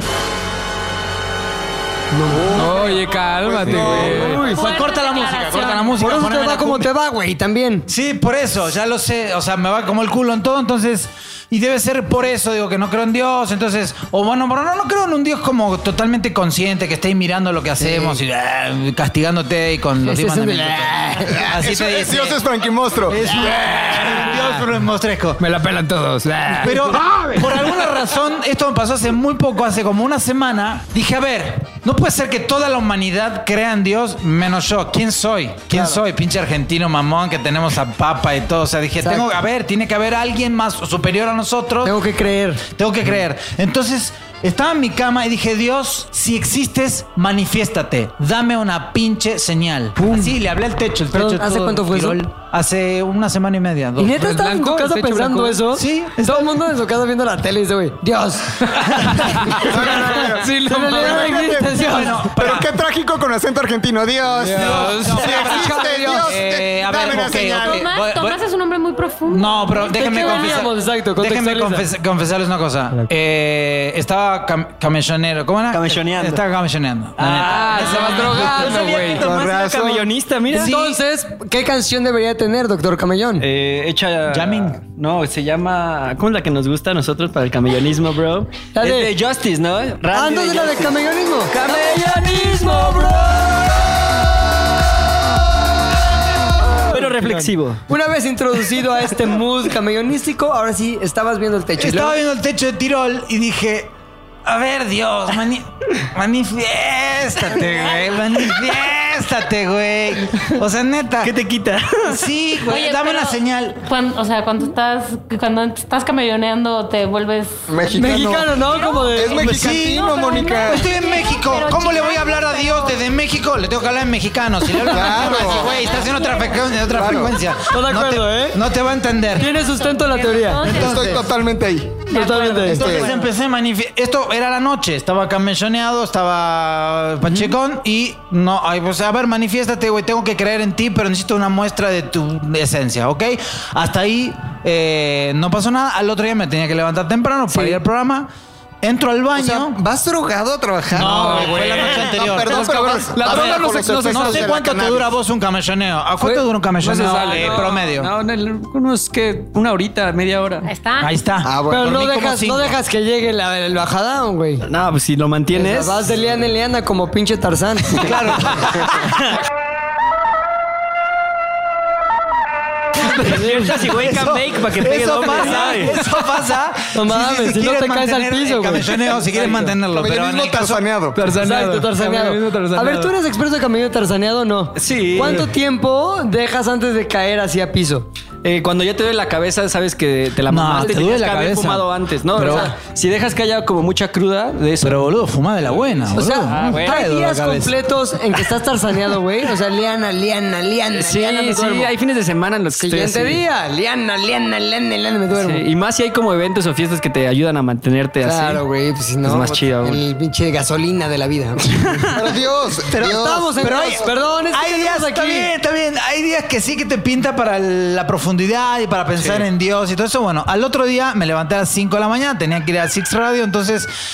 Oye, cálmate, güey. Uy, fuerte corta la música, declaración. corta la música. Por eso poneme te va la como cumbia. te va, güey, también. Sí, por eso, ya lo sé. O sea, me va como el culo en todo, entonces. Y debe ser por eso, digo, que no creo en Dios. Entonces, o bueno, pero no, no creo en un Dios como totalmente consciente, que esté ahí mirando lo que hacemos y ah, castigándote y con los Ese diez es el de- mandamientos. Así Eso te es dice. Dios es Frankie Mostro. Es un, un Dios, pero es mostresco. Me la pelan todos. Ah. Pero por alguna razón, esto me pasó hace muy poco, hace como una semana. Dije, a ver, no puede ser que toda la humanidad crea en Dios menos yo. ¿Quién soy? ¿Quién soy? Pinche argentino mamón que tenemos a papa y todo. O sea, dije, Exacto. tengo, a ver, tiene que haber alguien más superior a nosotros. Tengo que creer. Tengo que creer. Entonces, estaba en mi cama y dije, Dios, si existes, manifiéstate. Dame una pinche señal. Así, le hablé al techo. El Perdón, techo ¿hace todo cuánto fue eso? tirol. Hace una semana y media. dos. ¿Y neta ¿El estás en tu blanco? casa ¿El techo pensando blanco? eso? Sí, Todo el mundo en su casa viendo la tele y dice, güey, Dios. Sí, no En realidad mames. no existe Dios. Bueno, Pero pará. qué trágico con acento argentino. Dios. Dios. Si existe Dios, Eh, a ver, dame una ok, señal. ok. Eh, Tomás, voy- Tomás voy- es un hombre muy profundo. No, pero déjenme queda confesar. bien. Exacto, contextualiza. déjenme confes- confesarles una cosa. Eh, estaba cam- camellonero. ¿Cómo era? Camelloneando. Estaba camelloneando. la neta. Ah, se va drogando, güey. Con razón. camellonista, mira. Entonces, ¿qué canción debería tener, doctor Camellón? Eh, hecha. Jamming. No, se llama. ¿Cómo es la que nos gusta a nosotros para el camellonismo, bro? La es de- de Justice, ¿no? Randy Ah, entonces la de Justice. camellonismo. camellonismo, bro. Pero reflexivo. Una vez introducido a este mood camellonístico, ahora sí estabas viendo el techo. Y Estaba luego- viendo el techo de Tirol y dije. A ver, Dios, mani manifiéstate, güey. Manifiéstate, güey. O sea, neta. ¿Qué te quita? Sí, güey. Oye, dame pero una señal. cuan- o sea, cuando estás, cuando estás camelloneando te vuelves... Mexicano. Mexicano, ¿no? Como de. Es mexicantino, no, pero Mónica. no. Estoy en México. Pero ¿Cómo le voy a chilango, hablar a pero- Dios desde México? Le tengo que hablar en mexicano. Si le hablo Claro. en mexicano, así, güey, estás en otra frecuencia. en otra Claro. frecuencia. Estoy de acuerdo, no te, ¿eh? No te va a entender. Tiene sustento la teoría. Estoy totalmente ahí. Totalmente. Entonces empecé a manifestar. Esto era la noche. Estaba camelloneado, estaba pachecón y no. Ay, pues a ver, manifiéstate, güey. Tengo que creer en ti, pero necesito una muestra de tu esencia, ¿ok? Hasta ahí eh, no pasó nada. Al otro día me tenía que levantar temprano para ir al programa. Entro al baño. O sea, ¿vas drogado a trabajar? No, güey, fue la noche anterior. No, perdón, Estás pero cabrón. vas- La vas droga por no se- los no se- efectos no No de sé la cuánto te cannabis. dura vos un camelloneo. ¿A cuánto dura un camelloneo No se sale, eh, no. promedio? No, en el- unos que una horita, media hora. Ahí está. Ahí está. Ah, bueno. Pero no Dormí como dejas, no cinco. dejas que llegue la, el bajadón, güey. No, pues si lo mantienes. Vas de liana en liana como pinche Tarzán. Claro. Despiertas y wake and bake para que pegue Eso doble, pasa, ¿sabes? eso pasa. No mames, si no quieres te caes al mantener piso, el güey. Camelloneo, si quieres mantenerlo. Pero en Camellonismo el caso- tarzaneado. Tarzaneado. Exacto, tarzaneado. Camellonismo A ver, ¿tú eres experto de camello tarzaneado o no? Sí. ¿Cuánto tiempo dejas antes de caer hacia piso? Eh, cuando ya te duele la cabeza, sabes que te la No, mamaste. te tenías duele la que haber cabeza. fumado antes, ¿no? Pero- o sea, si dejas que haya como mucha cruda de eso. Pero boludo, fuma de la buena. O boludo. sea, ah, No bueno. cae hay dolor de días cabeza. completos en que estás tarzaneado, güey. O sea, liana, liana, liana, sí, liana, me sí, duermo. hay fines de semana en los que estoy Siguiente así. día, liana, liana, liana, liana, me duermo. Sí, Y más si hay como eventos o fiestas que te ayudan a mantenerte así. Claro, güey, pues si no. Es más chido, güey. El pinche gasolina de la vida. Pero Dios, Pero Dios. estamos en Pero Dios, perdón, es que Hay días, tenemos está aquí. bien, está bien. Hay días que sí que te pinta para la profundidad y para pensar en Dios y todo eso. Bueno, al otro día me levanté a las 5 de la mañana, tenía que ir a Six Radio, entonces